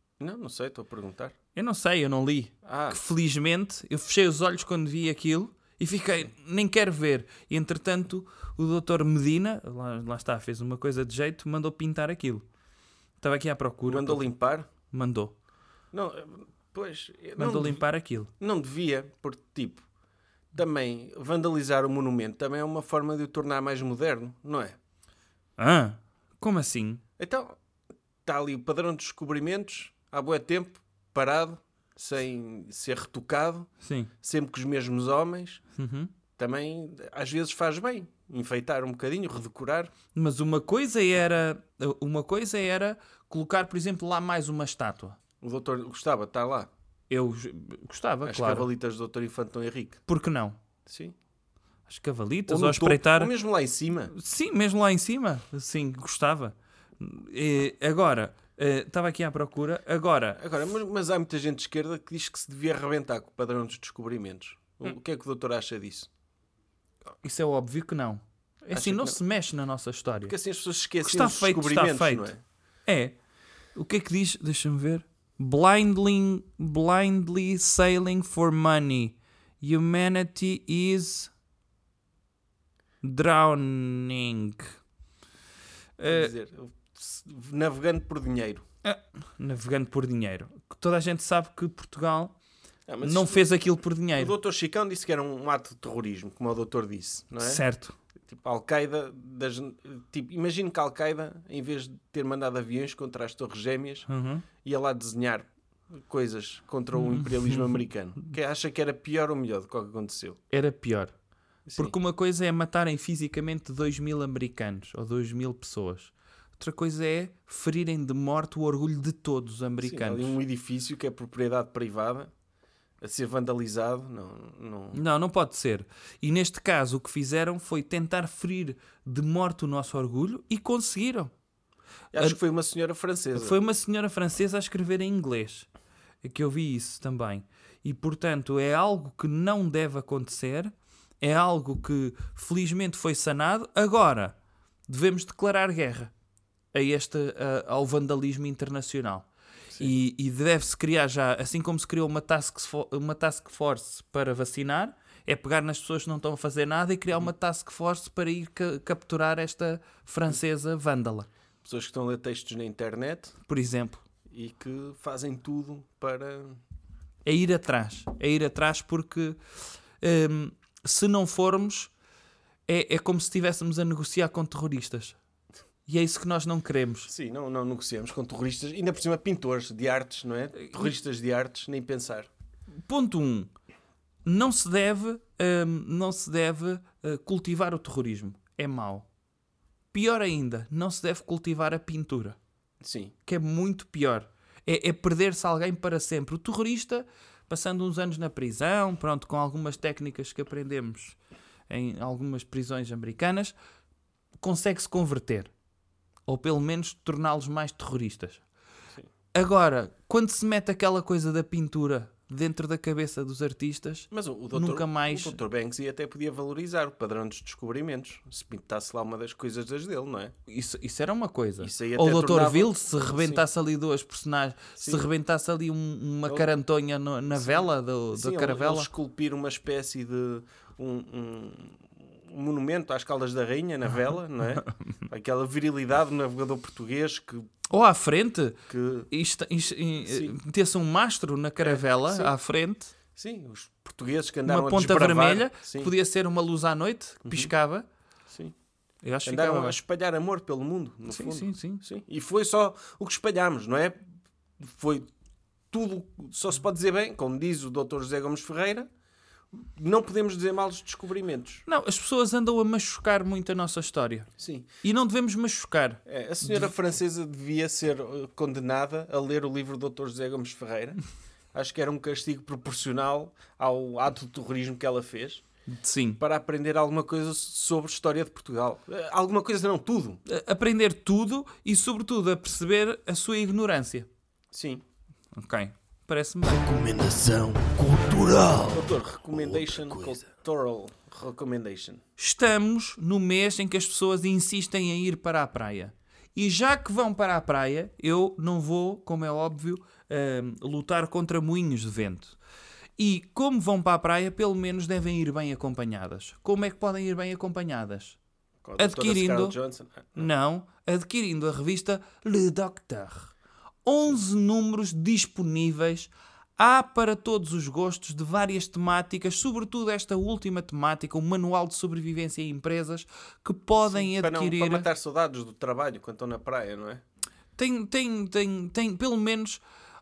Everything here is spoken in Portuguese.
Não, não sei, estou a perguntar. Eu não sei, eu não li. Ah, Que felizmente eu fechei os olhos quando vi aquilo e fiquei, nem quero ver. E entretanto, o doutor Medina, lá, lá está, fez uma coisa de jeito, mandou pintar aquilo. Estava aqui à procura. mandou limpar? Mandou. Não, eh, pois. eu não Mandou dev- limpar aquilo. Não devia, porque, tipo, também vandalizar o monumento também é uma forma de o tornar mais moderno, não é? Ah, como assim? Então, está ali o padrão de descobrimentos, há bué tempo, parado, sem ser retocado, Sim. sempre com os mesmos homens. Uhum. Também, às vezes, faz bem enfeitar um bocadinho, redecorar. Mas uma coisa era, uma coisa era colocar, por exemplo, lá mais uma estátua. O doutor gostava de estar lá. Eu j- gostava, As claro. cavalitas do doutor Infantão Henrique. Por que não? Sim. As cavalitas no ou, a topo, espreitar. ou mesmo lá em cima. Sim, mesmo lá em cima. Sim, gostava. Eh, agora, eh, estava aqui à procura. Agora, Agora, mas, mas há muita gente de esquerda que diz que se devia arrebentar com o padrão dos descobrimentos. Hum. O, o que é que o doutor acha disso? isso é óbvio que não. É Acha assim, que não, não? se mexe na nossa história. Porque assim as pessoas esquecem Está dos feito, está descobrimentos, feito. não é? É. O que é que diz? Deixa-me ver. Blindly, blindly sailing for money. Humanity is drowning. Quer Eh, dizer, se- navegando por dinheiro. Ah, navegando por dinheiro. Toda a gente sabe que Portugal Ah, mas não isto- fez aquilo por O dinheiro. doutor Chicão disse que era um ato de terrorismo, como o doutor disse, não é? Certo. Tipo, a Al-Qaeda... Das... Tipo, imagino que a Al-Qaeda, em vez de ter mandado aviões contra as Torres Gêmeas, Uhum. ia lá desenhar coisas contra o imperialismo Uhum. americano. Que acha que era pior ou melhor do que o que aconteceu? Era pior. Sim. Porque uma coisa é matarem fisicamente 2 mil americanos ou 2 mil pessoas. Outra coisa é ferirem de morte o orgulho de todos os Sim, americanos. ali um edifício que é propriedade privada a ser vandalizado, não, não... Não, não pode ser. E neste caso, o que fizeram foi tentar ferir de morte o nosso orgulho e conseguiram. Acho que foi uma senhora francesa. Foi uma senhora francesa a escrever em inglês é que eu vi isso também. E portanto é algo que não deve acontecer, é algo que felizmente foi sanado. Agora devemos declarar guerra a este, a- ao vandalismo internacional. E, e deve-se criar já, assim como se criou uma task, fo- uma task force para vacinar, é pegar nas pessoas que não estão a fazer nada e criar uma task force para ir ca- capturar esta francesa vândala, Pessoas que estão a ler textos na internet por exemplo. e que fazem tudo para. é ir atrás. É ir atrás porque hum, se não formos, é, é como se estivéssemos a negociar com terroristas. E é isso que nós não queremos. Sim, não, não negociamos com terroristas, ainda por cima pintores de artes, não é? Terroristas de artes, nem pensar. Ponto 1. Um, não se deve, hum, não se deve uh, cultivar o terrorismo. É mau. Pior ainda, não se deve cultivar a pintura. Sim, que é muito pior. É, é perder-se alguém para sempre. O terrorista, passando uns anos na prisão, pronto, com algumas técnicas que aprendemos em algumas prisões americanas, consegue-se converter. Ou pelo menos torná-los mais terroristas. Agora, quando se mete aquela coisa da pintura dentro da cabeça dos artistas, mas o, o Dr. Nunca mais- o Dr. Banksy até podia valorizar o padrão dos descobrimentos, se pintasse lá uma das coisas das dele, não é? isso, isso era uma coisa. Isso aí Ou até o Dr. tornava- Ville, se rebentasse ali duas personagens, se Sim. rebentasse ali um- uma Ele- carantonha no- na vela do, Sim, da ele- caravela. ele esculpir uma espécie de um, um- um monumento às caldas da rainha na vela, não é? Aquela virilidade do navegador português que, Ou à frente, que isto- isto- em- Sim. meter-se um mastro na caravela sim. à frente, sim, os portugueses que andaram uma a ponta desbravar, vermelha, sim, Uhum. podia ser uma luz à noite, que piscava. sim, Eu acho que andaram ficava a bem. espalhar amor pelo mundo, no Sim, fundo. sim, sim. Sim, E foi só o que espalhámos, não é? Foi tudo, só se pode dizer bem, como diz o Dr. José Gomes Ferreira, não podemos dizer mal os descobrimentos. Não, as pessoas andam a machucar muito a nossa história. Sim. E não devemos machucar. É, a senhora francesa devia ser eh, condenada a ler o livro do Dr. José Gomes Ferreira. Acho que era um castigo proporcional ao ato de terrorismo que ela fez Sim. para aprender alguma coisa sobre história de Portugal. Eh, Alguma coisa, não, tudo. A- Aprender tudo e, sobretudo, a perceber a sua ignorância. Sim. Ok. Parece-me bem. Recomendação cultural. Doutor, recommendation Outra coisa. cultural recommendation. Estamos no mês em que as pessoas insistem em ir para a praia. E já que vão para a praia, eu não vou, como é óbvio, hum, lutar contra moinhos de vento. E como vão para a praia, pelo menos devem ir bem acompanhadas. Como é que podem ir bem acompanhadas? Com a doutora Adquirindo- Scarlett Johansson. Ah, Não, adquirindo a revista Le Docteur. 11 números disponíveis. Há para todos os gostos de várias temáticas, sobretudo esta última temática, o Manual de Sobrevivência em Empresas, que podem para, não, adquirir. para matar saudades do trabalho quando estão na praia, não é? Tem, tem, tem, tem, pelo menos,